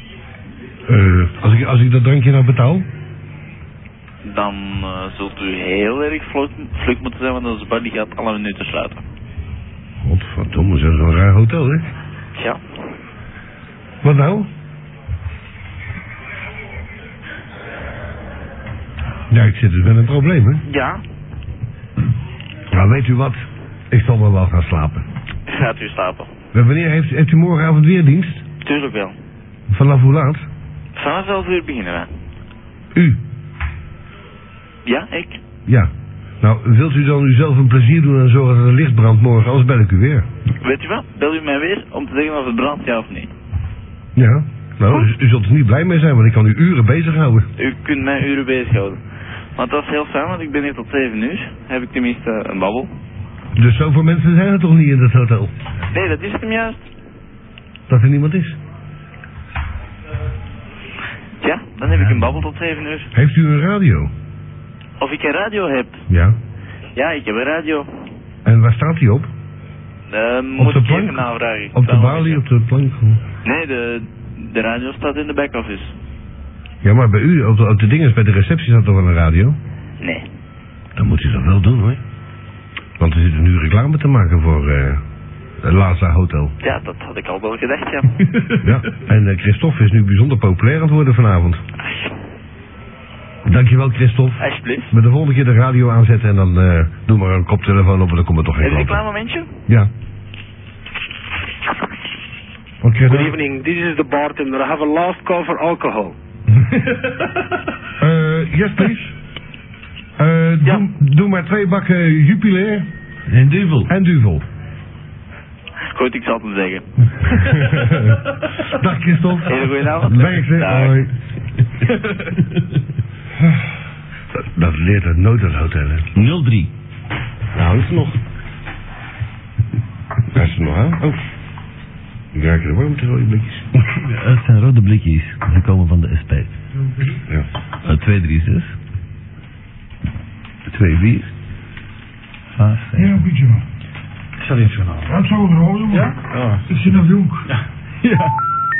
Eh, als, ik, als ik dat drankje nou betaal? Dan eh, zult u heel erg vlug, vlug moeten zijn, want onze bar die gaat alle minuten sluiten. Godverdomme, zeg, dat is een raar hotel, hè? Ja. Wat nou? Ja, ik zit dus met een probleem, hè? Ja? Nou, weet u wat? Ik zal wel wel gaan slapen. Gaat u slapen? Maar Wanneer heeft, heeft u morgenavond weer dienst? Tuurlijk wel. Vanaf hoe laat? Vanaf 11 uur beginnen wij. U. Ja, ik? Ja. Nou, wilt u dan uzelf een plezier doen en zorgen dat er licht brandt morgen, anders bel ik u weer. Weet u wat? Bel u mij weer om te zeggen of het brandt, ja of nee. Ja. Nou, u, u zult er niet blij mee zijn, want ik kan u uren bezighouden. U kunt mij uren bezighouden. Maar dat is heel fijn, want ik ben hier tot 7 uur. Heb ik tenminste een babbel. Dus zoveel mensen zijn er toch niet in dat hotel? Nee, dat is hem juist. Dat er niemand is. Ja, dan heb ik een babbel tot 7 uur. Heeft u een radio? Of ik een radio heb. Ja. Ja, ik heb een radio. En waar staat die op? Eh, moet de ik plank? even navragen. Op de Dan- balie, op de plank? Nee, de, de radio staat in de back-office. Ja, maar bij u, op de, op de dinges, bij de receptie staat toch wel een radio? Nee. Dan moet u dat wel doen, hoor. Want er zit nu reclame te maken voor eh het Laza Hotel. Ja, dat had ik al wel gedacht, ja. ja, en eh, Christophe is nu bijzonder populair aan het worden vanavond. Dankjewel, Christophe. Alsjeblieft. Met de volgende keer de radio aanzetten en dan eh doe maar een koptelefoon op en dan komt er toch geen Even een klant. klein momentje. Ja. Wat krijg je Good nou? evening, this is the bartender. I have a last call for alcohol. Eh, yes, please. Eh, Ja. doe, doe maar twee bakken Jupiler En duivel. en Duvel. Goed, ik zal het hem zeggen. Dag Christophe. Hele goeie avond. Dag. zeg. Dag. Hoi. dat, dat leert het nooit dat hotel. Hè. 03. Nou, hangt er nog. Hij is er nog aan. Oh. Ik raak er warm tussen al die blikjes. Het zijn rode blikjes. Ze komen van de SP. Ja. Eh, 236. 2-4. 5, Ja, een beetje man. Ik zal iets gaan halen. Wat zou er houden, man? Ja. Ik zit nog jong.